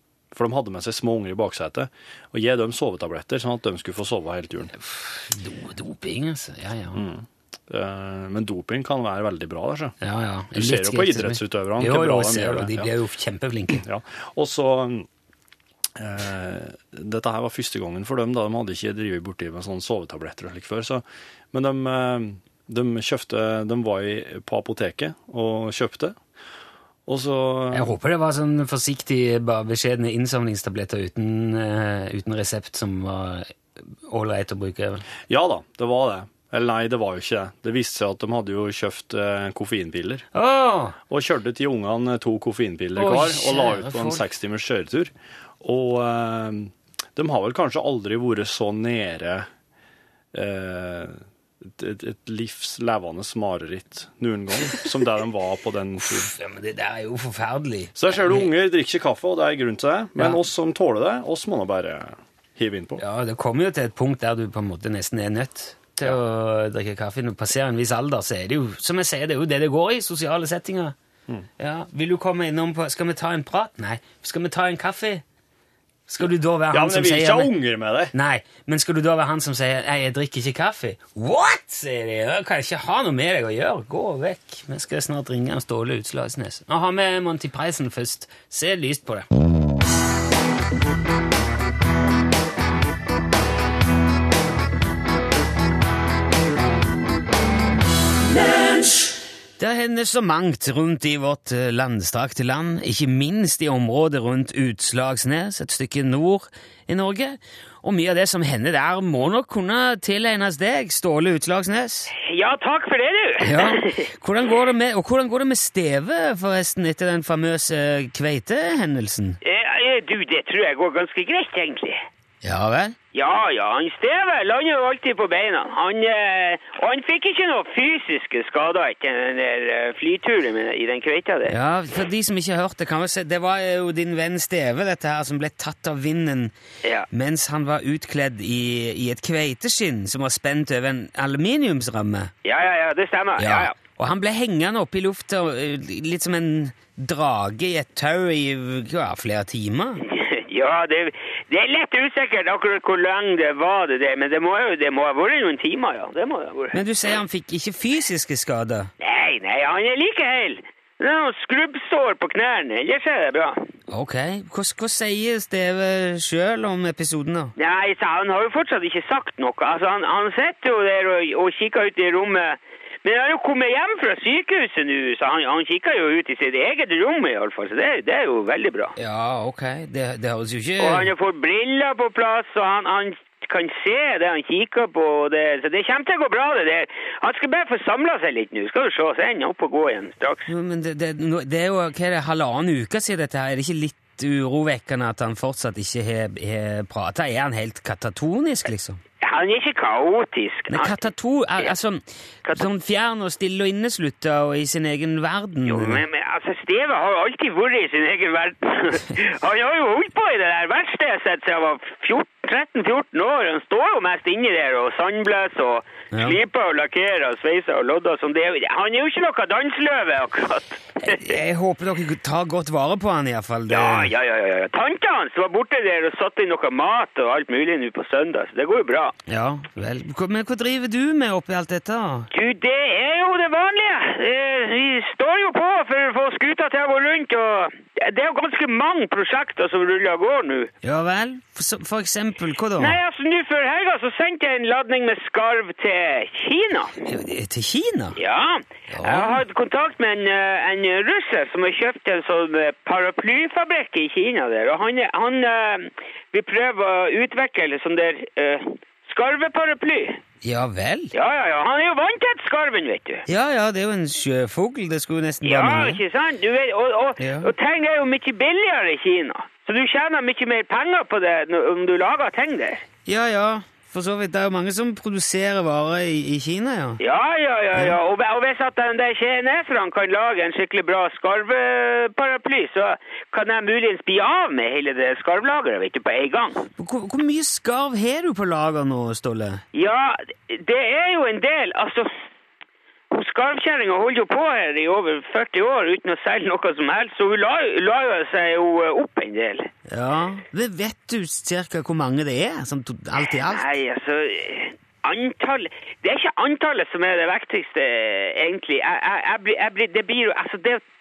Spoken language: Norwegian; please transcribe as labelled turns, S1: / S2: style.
S1: For de hadde med seg små unger i baksetet. Og gi dem sovetabletter, sånn at de skulle få sove hele turen.
S2: Do, doping, altså. Ja, ja.
S1: Mm. Eh, Men doping kan være veldig bra. altså. Der, så.
S2: ja, ja.
S1: Du ser jo på
S2: Litt-
S1: idrettsutøverne,
S2: Jo,
S1: hvor
S2: jo,
S1: bra
S2: jeg
S1: de
S2: ser det.
S1: gjør det,
S2: De
S1: ja.
S2: blir jo kjempeflinke.
S1: Ja, og så eh, Dette her var første gangen for dem, da de hadde ikke drevet borti med sånne sovetabletter og slik før. Så, men de, eh, de kjøpte De var i, på apoteket og kjøpte, og så
S2: Jeg håper det var sånn forsiktig, bare beskjedne innsamlingstabletter uten, eh, uten resept som var ålreit å bruke. vel?
S1: Ja da, det var det. Eller nei, det var jo ikke det. Det viste seg at de hadde jo kjøpt eh, koffeinpiller.
S2: Åh!
S1: Og kjørte til ungene to koffeinpiller
S2: Å,
S1: hver og la
S2: kjære
S1: ut på en
S2: folk.
S1: seks timers kjøretur. Og eh, de har vel kanskje aldri vært så nede eh, et, et, et livs levende mareritt noen gang som det de var på den turen.
S2: Ja, men det der er jo forferdelig.
S1: Så der ser du unger drikker ikke kaffe, og det er grunn til det. Men
S2: Ja.
S1: oss som tåler det, oss må nå bare hive innpå.
S2: Ja, det kommer jo til et punkt der du på en måte nesten er nødt til å drikke kaffe. Når du passerer en viss alder, så er det jo som jeg sier, det er jo det det går i, sosiale settinger.
S1: Mm.
S2: Ja, Vil du komme innom på Skal vi ta en prat? Nei. Skal vi ta en kaffe? Skal du da være
S1: Ja,
S2: han
S1: men jeg
S2: som
S1: vil
S2: sier
S1: ikke ha unger med deg.
S2: Nei, men skal du da være han som sier Nei, jeg drikker ikke kaffe? What? sier de. Jeg kan ikke ha noe med deg å gjøre. Gå vekk. Vi skal snart ringe han Ståle Utslagsnes. Nå har vi Monty Preisen først. Se lyst på det. Det hender så mangt rundt i vårt eh, landstrakte land, ikke minst i området rundt Utslagsnes, et stykke nord i Norge. Og mye av det som hender der, må nok kunne tilegnes deg, Ståle Utslagsnes.
S3: Ja, takk for det, du.
S2: Ja. Hvordan går det med, og hvordan går det med stevet, forresten, etter den famøse kveitehendelsen?
S3: Eh, eh, du, det tror jeg går ganske greit, egentlig.
S2: Ja vel?
S3: Ja, ja, han Steve lander jo alltid på beina. Han, eh, og han fikk ikke noen fysiske skader etter den der eh, flyturen med, i den kveita der.
S2: Ja, For de som ikke har hørt det, kan vi se Det var jo din venn Steve, dette her, som ble tatt av vinden
S3: Ja.
S2: mens han var utkledd i, i et kveiteskinn som var spent over en aluminiumsramme.
S3: ja, ja, ja, det stemmer. Ja, ja.
S2: Og han ble hengende oppe i lufta, eh, litt som en drage i et tau i ja, flere timer.
S3: Ja, det, det er lett usikkert akkurat hvor lang det var det der, men det må jo det må ha vært noen timer, ja. Det må det ha vært.
S2: Men du sier han fikk ikke fysiske skader?
S3: Nei, nei, han er like hel. Det er noen skrubbsår på knærne, ellers er det bra.
S2: Ok. Hva, hva sier Steve sjøl om episoden, da?
S3: Nei, sa han har jo fortsatt ikke sagt noe. Altså, han, han sitter jo der og, og kikker ut i rommet. Men han har jo kommet hjem fra sykehuset nå, så han, han kikker jo ut i sitt eget rom i alle fall, så det, det er jo veldig bra.
S2: Ja, ok. Det, det høres jo
S3: Og han
S2: ikke
S3: har fått briller på plass, og han, han kan se det han kikker på, og det, så det kommer til å gå bra det der. Han skal bare få samlet seg litt nå, skal du se, så er han oppe og gå igjen straks.
S2: Jo, Men det, det, nå- det er jo hva er det, halvannen uke siden dette her. Er det ikke litt urovekkende at han fortsatt ikke har prata? Er han helt katatonisk, liksom?
S3: Ja, han er ikke kaotisk.
S2: Men
S3: Han-
S2: Katato er altså
S3: Kata-
S2: sånn fjern og stille og inneslutta og i sin egen verden.
S3: Jo, men, men altså, Steve har jo alltid vært i sin egen verden. han har jo holdt på i det der verkstedet sitt siden han var 13-14 år. Han står jo mest inni der og sandblåser og
S2: Ja.
S3: sliper og lakkerer og sveiser og lodder som det. er jo- Han er jo ikke noe danseløve, akkurat.
S2: Jeg, jeg håper dere tar godt vare på han iallfall.
S3: Ja, ja, ja, ja. ja. Tanta hans var borte der og satte inn noe mat og alt mulig nå på søndag, så det går jo bra.
S2: Ja, vel. Hva- Men hva driver du med oppi alt dette? da?
S3: Du, det er jo det vanlige. Eh, Vi står jo på for å få skuta til å gå rundt, og det er jo ganske mange prosjekter som ruller av gårde nå.
S2: Ja vel? For, så- for eksempel, hva da?
S3: Nei, altså, nå før helga så sendte jeg en ladning med skarv til Kina.
S2: Eh, Til Kina?
S3: Ja.
S2: Ja.
S3: Jeg har hatt kontakt med en, eh, en russer som har kjøpt en sånn eh, paraplyfabrikk i Kina der, og han, eh, han eh, vil prøve å utvikle sånn der eh, skarveparaply.
S2: Ja vel?
S3: Ja, ja, ja. Han er jo vant til skarven, vet du.
S2: Ja ja, det er jo en sjøfugl. Det skulle jo nesten
S3: Ja,
S2: være noe.
S3: ikke sant? Du vet, og, og,
S2: Ja.
S3: og ting er jo mye billigere i Kina. Så du tjener mye mer penger på det når- om du lager ting der.
S2: Ja ja, for så vidt. Det er jo mange som produserer varer i, i Kina, ja.
S3: Ja, ja, ja. ja. Og, og hvis at de der kineserne kan lage en skikkelig bra skarveparaply, så kan de muligens bli av med hele det skarvlageret vet du, på en gang.
S2: Hvor, hvor mye skarv har du på lager nå, Ståle?
S3: Ja, det er jo en del. Altså, hun skarvkjerringa holdt jo på her i over 40 år uten å selge noe som helst, så hun la, la jo seg jo eh, opp en del.
S2: Ja, Men Vet du cirka hvor mange det er? Sånn to- alt i alt?
S3: Nei, altså eh, antall, Det er ikke antallet som er det viktigste, eh, egentlig. Jeg, jeg, jeg, blir- jeg, blir- det blir jo Altså, det